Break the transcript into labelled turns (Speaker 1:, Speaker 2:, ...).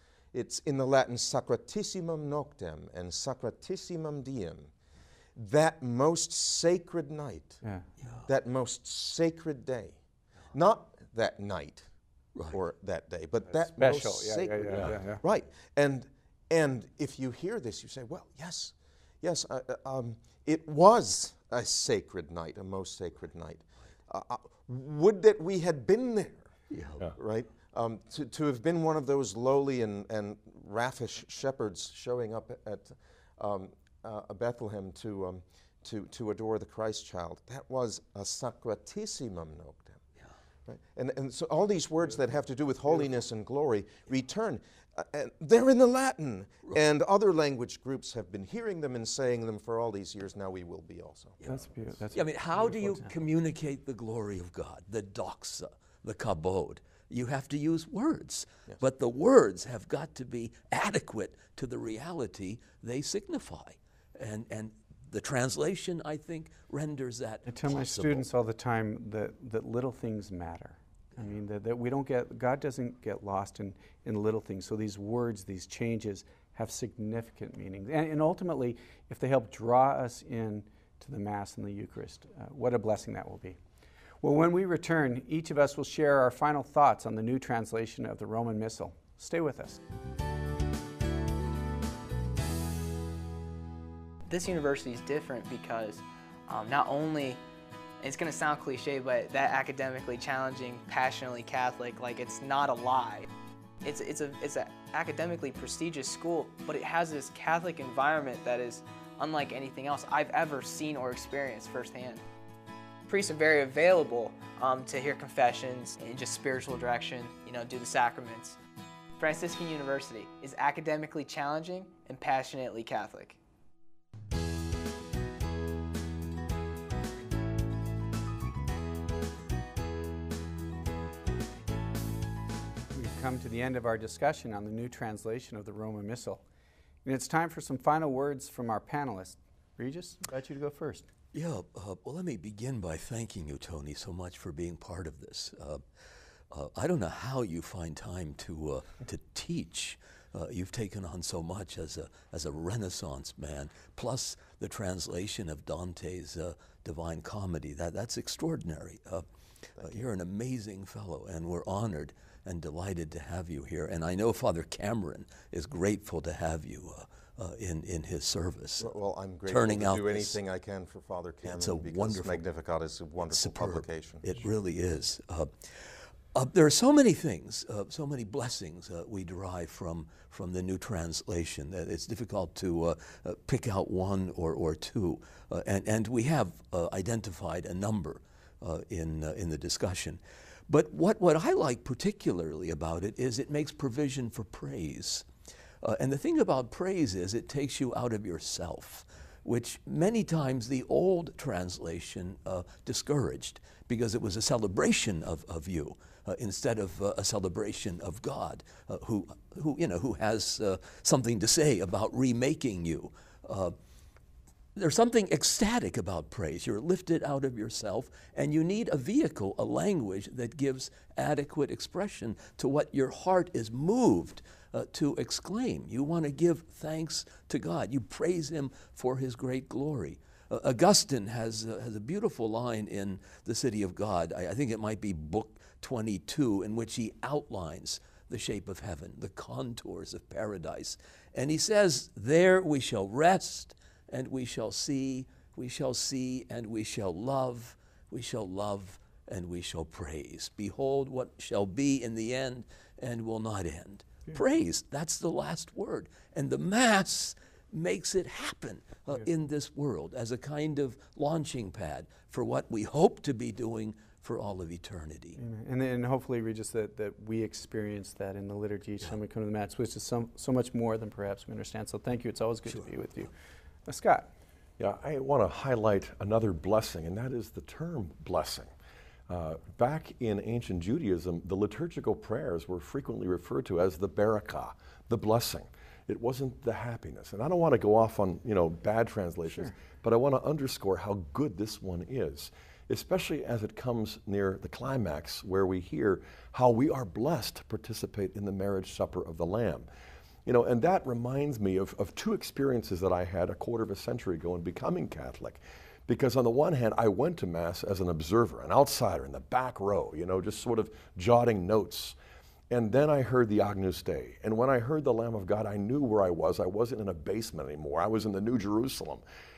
Speaker 1: It's in the Latin sacratissimum noctem and sacratissimum diem. That most sacred night, yeah. Yeah. that most sacred day. Not that night right. or that day, but That's that special. most yeah, sacred day. Right. And, and if you hear this, you say, well, yes, yes, uh, um, it was a sacred night, a most sacred night. Uh, uh, would that we had been there, yeah. right? Um, to, to have been one of those lowly and, and raffish shepherds showing up at um, uh, Bethlehem to, um, to, to adore the Christ child. That was a sacratissimum noctem. Yeah. Right? And, and so all these words that have to do with holiness and glory return. Uh, and they're in the Latin, and other language groups have been hearing them and saying them for all these years. Now we will be also.
Speaker 2: Yeah. That's beautiful. That's
Speaker 3: yeah, I mean, how do you example. communicate the glory of God, the doxa, the kabod? You have to use words, yes. but the words have got to be adequate to the reality they signify, and and the translation, I think, renders that.
Speaker 2: I tell
Speaker 3: possible.
Speaker 2: my students all the time that that little things matter. I mean, that, that we don't get, God doesn't get lost in, in little things. So these words, these changes have significant meanings. And, and ultimately, if they help draw us in to the Mass and the Eucharist, uh, what a blessing that will be. Well, when we return, each of us will share our final thoughts on the new translation of the Roman Missal. Stay with us.
Speaker 4: This university is different because um, not only it's going to sound cliche, but that academically challenging, passionately Catholic, like it's not a lie. It's, it's a it's an academically prestigious school, but it has this Catholic environment that is unlike anything else I've ever seen or experienced firsthand. Priests are very available um, to hear confessions and just spiritual direction, you know, do the sacraments. Franciscan University is academically challenging and passionately Catholic.
Speaker 2: Come to the end of our discussion on the new translation of the Roman Missal. And it's time for some final words from our panelists. Regis, I'd like you to go first.
Speaker 3: Yeah, uh, well, let me begin by thanking you, Tony, so much for being part of this. Uh, uh, I don't know how you find time to, uh, to teach. Uh, you've taken on so much as a, as a Renaissance man, plus the translation of Dante's uh, Divine Comedy. That, that's extraordinary. you're an amazing fellow, and we're honored and delighted to have you here. And I know Father Cameron is grateful to have you uh, uh, in, in his service.
Speaker 1: Well, I'm grateful turning to do anything I can for Father Cameron
Speaker 3: it's a
Speaker 1: because
Speaker 3: wonderful,
Speaker 1: Magnificat is a wonderful
Speaker 3: superb.
Speaker 1: publication.
Speaker 3: It really is. Uh, Uh, there are so many things, uh, so many blessings uh, we derive from, from the new translation that it's difficult to uh, uh, pick out one or, or two. Uh, and, and we have identified a number in, in the discussion. But what, what I like particularly about it is it makes provision for praise. and the thing about praise is it takes you out of yourself which many times the old translation uh, discouraged because it was a celebration of, of you uh, instead of uh, a celebration of God, uh, who, who, you know, who has uh, something to say about remaking you. There's something ecstatic about praise. You're lifted out of yourself, and you need a vehicle, a language that gives adequate expression to what your heart is moved uh, to exclaim. You want to give thanks to God. You praise Him for His great glory. Uh, Augustine has, uh, has a beautiful line in The City of God. I, I think it might be book 22, in which he outlines the shape of heaven, the contours of paradise. And he says, There we shall rest, and we shall see, we shall see, and we shall love, we shall love, and we shall praise. Behold what shall be in the end and will not end. Yeah. Praise, that's the last word. And the Mass makes it happen uh, yeah. in this world as a kind of launching pad for what we hope to be doing for all of eternity.
Speaker 2: And, and hopefully, Regis, that, that we experience that in the liturgy each yeah. time we come to the Mass, which is so, so much more than perhaps we understand. So thank you. It's always good sure. to be with you. Uh, Scott.
Speaker 5: Yeah, I want to highlight another blessing, and that is the term blessing. Uh, back in ancient Judaism, the liturgical prayers were frequently referred to as the barakah, the blessing. It wasn't the happiness. And I don't want to go off on you know bad translations, sure. but I want to underscore how good this one is especially as it comes near the climax where we hear how we are blessed to participate in the marriage supper of the Lamb. You know, and that reminds me of, of two experiences that I had a quarter of a century ago in becoming Catholic. Because on the one hand, I went to Mass as an observer, an outsider in the back row, you know, just sort of jotting notes. And then I heard the Agnus Dei. And when I heard the Lamb of God, I knew where I was. I wasn't in a basement anymore. I was in the New Jerusalem